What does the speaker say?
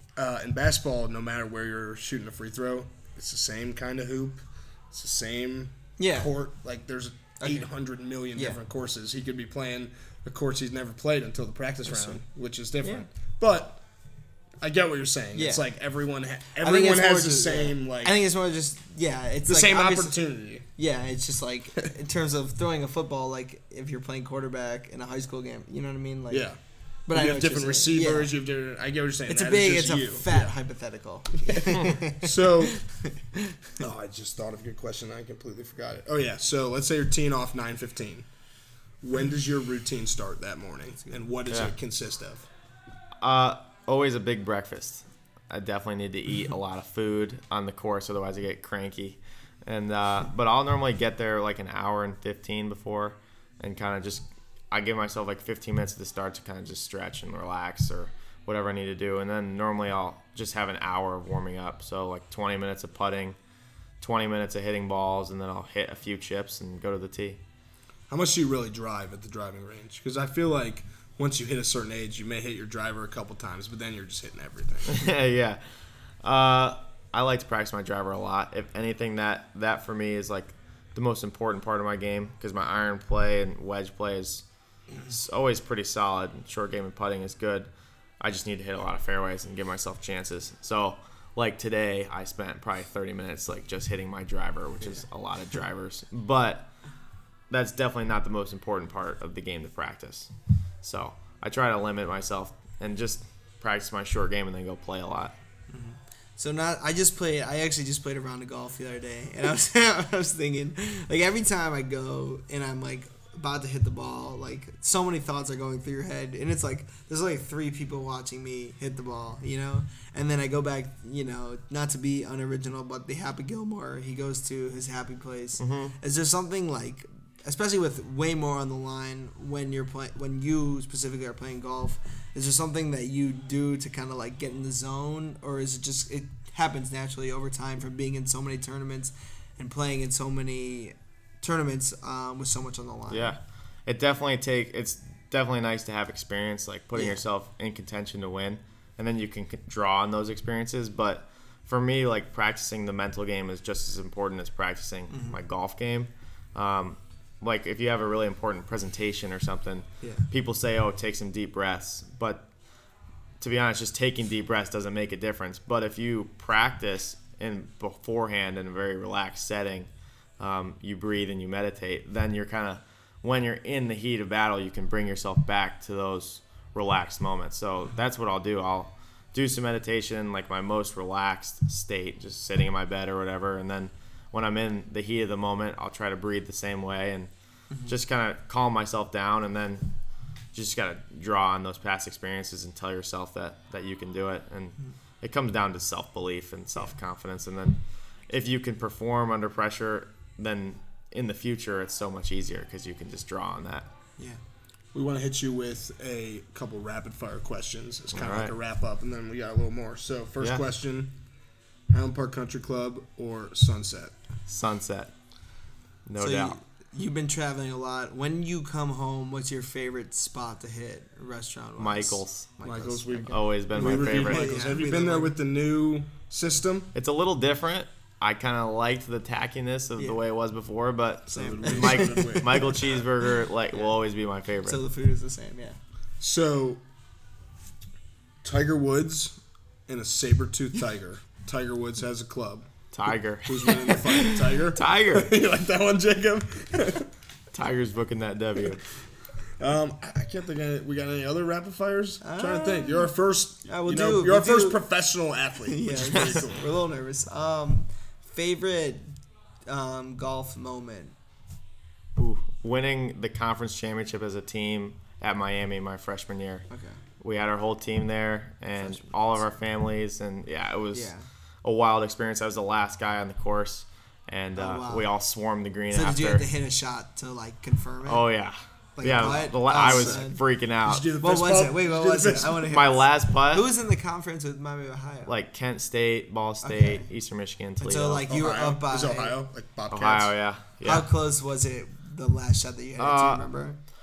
uh, in basketball, no matter where you're shooting a free throw, it's the same kind of hoop. It's the same Yeah. court. Like there's Okay. 800 million Yeah. different courses. He could be playing a course he's never played until the practice round, which is different. Yeah. But I get what you're saying. It's Yeah. like everyone ha- I think everyone it's more has the just- same like I think it's more just yeah, it's the like same obvious- opportunity. Yeah, it's just like in terms of throwing a football, like if you're playing quarterback in a high school game, you know what I mean? Like, Yeah. but I you know have what you're different saying. Yeah. receivers. You have different. I get what you're saying. It's a That big, is it's just a you. fat hypothetical. So, oh, I just thought of a good question. I completely forgot it. Oh yeah. So let's say you're teeing off nine fifteen. When does your routine start that morning, and what does Yeah. it consist of? Uh, always a big breakfast. I definitely need to eat a lot of food on the course, otherwise I get cranky. And uh, but I'll normally get there like an hour and fifteen before, and kind of just I give myself like fifteen minutes at the start to kind of just stretch and relax or whatever I need to do. And then normally I'll just have an hour of warming up, so like twenty minutes of putting, twenty minutes of hitting balls, and then I'll hit a few chips and go to the tee. How much do you really drive at the driving range? Because I feel like once you hit a certain age, you may hit your driver a couple times, but then you're just hitting everything. yeah. Uh, I like to practice my driver a lot. If anything, that that for me is like the most important part of my game because my iron play and wedge play is it's always pretty solid. Short game and putting is good. I just need to hit a lot of fairways and give myself chances. So, like today, I spent probably 30 minutes like just hitting my driver, which is a lot of drivers. But that's definitely not the most important part of the game to practice. So I try to limit myself and just practice my short game and then go play a lot. So not I just played I actually just played a round of golf the other day and I was I was thinking like every time I go and I'm like about to hit the ball like so many thoughts are going through your head and it's like there's like three people watching me hit the ball you know and then I go back you know not to be unoriginal but the Happy Gilmore he goes to his happy place is there something like especially with way more on the line when you're play- when you specifically are playing golf is there something that you do to kind of like get in the zone or is it just it happens naturally over time from being in so many tournaments and playing in so many tournaments um, with so much on the line Yeah, it definitely take. It's definitely nice to have experience, like putting Yeah. yourself in contention to win, and then you can c- draw on those experiences. But for me, like practicing the mental game is just as important as practicing Mm-hmm. my golf game. Um, like if you have a really important presentation or something, Yeah. people say, "Oh, take some deep breaths," but to be honest, just taking deep breaths doesn't make a difference. But if you practice in beforehand in a very relaxed setting, um, you breathe and you meditate, then you're kind of when you're in the heat of battle, you can bring yourself back to those relaxed moments. So that's what I'll do. I'll do some meditation, like my most relaxed state, just sitting in my bed or whatever, and then when I'm in the heat of the moment, I'll try to breathe the same way and just kind of calm myself down, and then you just gotta draw on those past experiences and tell yourself that that you can do it and it comes down to self-belief and self-confidence and then if you can perform under pressure then in the future it's so much easier because you can just draw on that yeah We want to hit you with a couple rapid fire questions. It's kind of All like right. a wrap up, and then we got a little more. So, first Yeah. question Highland Park Country Club or Sunset? sunset no so doubt You, have been traveling a lot when you come home what's your favorite spot to hit restaurant michael's Michael's, we've always been we my reviewed favorite Michael's. Yeah, Have you we been love there it. with the new system? it's a little different i kind of liked the tackiness of Yeah. the way it was before but So did we. Mike, So did we. michael cheeseburger like will always be my favorite so the food is the same yeah So, Tiger Woods and a saber tooth tiger. Tiger Woods has a club. tiger Who's winning the fight? Tiger? tiger you like that one, Jacob? tiger's booking that w Um, I I can't think of any, we got any other rapid fires. I'm trying to think. You're our first. Um, I will you know, do- You're our we first do- professional athlete, yeah, which is pretty cool. we're a little nervous. Um, favorite um, golf moment. Ooh, winning the conference championship as a team at Miami my freshman year. Okay. We had our whole team there and Freshman, all of our families, and yeah, it was Yeah. a wild experience. I was the last guy on the course, and uh, Oh, wow. we all swarmed the green So did after. you have to hit a shot to like confirm it? oh yeah, Like yeah. what? the la- I Oh, was son. freaking out. Did you do the What fist was bump? it? Wait, Did you what do the was it? fist I want to hear. My this. last putt, Who was in the conference with Miami, Ohio? like Kent State, Ball State, Eastern Michigan, Toledo, so like you were Ohio? up by. Is it Ohio? Like Bobcats? Ohio. Yeah, yeah. How close was it? The last shot that you had. do you Uh, remember?